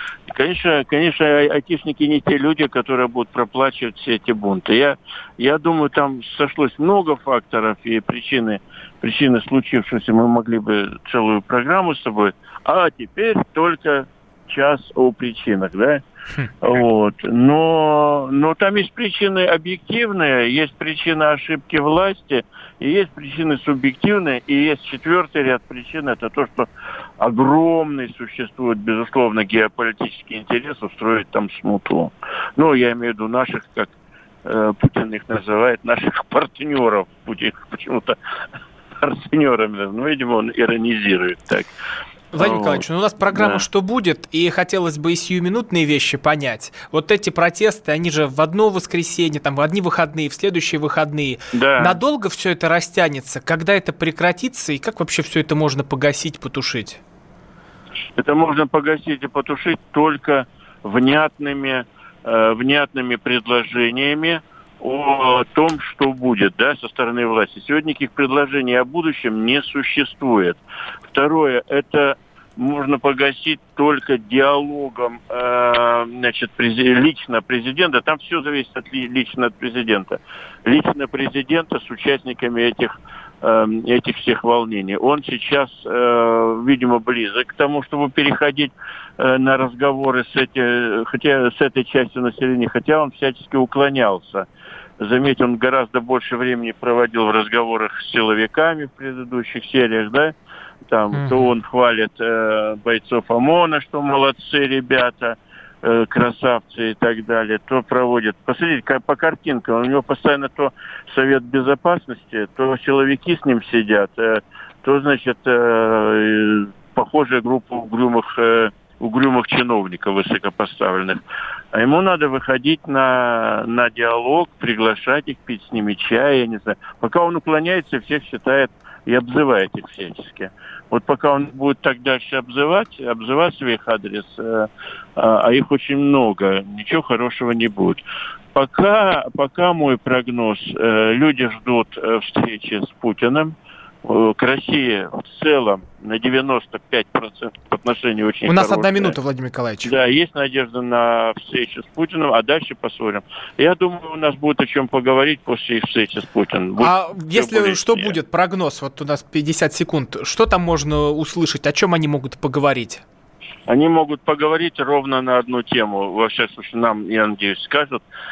Конечно, конечно, айтишники не те люди, которые будут проплачивать все эти бунты. Я, я думаю, там сошлось много факторов и причины, причины случившегося мы могли бы целую программу с тобой. А теперь только час о причинах, да? Вот. Но, но там есть причины объективные, есть причины ошибки власти, и есть причины субъективные, и есть четвертый ряд причин, это то, что огромный существует, безусловно, геополитический интерес устроить там смуту. Ну, я имею в виду наших, как э, Путин их называет, наших партнеров. Путин почему-то партнерами, ну, видимо, он иронизирует так. Владимир вот. Николаевич, ну у нас программа да. «Что будет?» И хотелось бы и сиюминутные вещи понять. Вот эти протесты, они же в одно воскресенье, там в одни выходные, в следующие выходные. Да. Надолго все это растянется? Когда это прекратится? И как вообще все это можно погасить, потушить? Это можно погасить и потушить только внятными, э, внятными предложениями, о том, что будет да, со стороны власти. Сегодня никаких предложений о будущем не существует. Второе, это можно погасить только диалогом э, значит, лично президента. Там все зависит от, лично от президента. Лично президента с участниками этих, э, этих всех волнений. Он сейчас, э, видимо, близок к тому, чтобы переходить э, на разговоры с, эти, хотя, с этой частью населения, хотя он всячески уклонялся Заметь, он гораздо больше времени проводил в разговорах с силовиками в предыдущих сериях, да? Там, mm-hmm. то он хвалит э, бойцов ОМОНа, что молодцы ребята, э, красавцы и так далее, то проводит. Посмотрите, как по картинкам, у него постоянно то Совет Безопасности, то силовики с ним сидят, э, то, значит, э, похожая группа угрюмых э, угрюмых чиновников высокопоставленных. А ему надо выходить на, на диалог, приглашать их, пить с ними чай, я не знаю. Пока он уклоняется, всех считает и обзывает их всячески. Вот пока он будет так дальше обзывать, обзывать в их адрес, э, а, а их очень много, ничего хорошего не будет. Пока, пока мой прогноз, э, люди ждут э, встречи с Путиным, к России в целом на 95% отношения очень У нас хорошие. одна минута, Владимир Николаевич. Да, есть надежда на встречу с Путиным, а дальше посмотрим. Я думаю, у нас будет о чем поговорить после их встречи с Путиным. Будет А если более что будет, прогноз, вот у нас 50 секунд, что там можно услышать, о чем они могут поговорить? Они могут поговорить ровно на одну тему. Во всяком случае, нам, я надеюсь, скажут.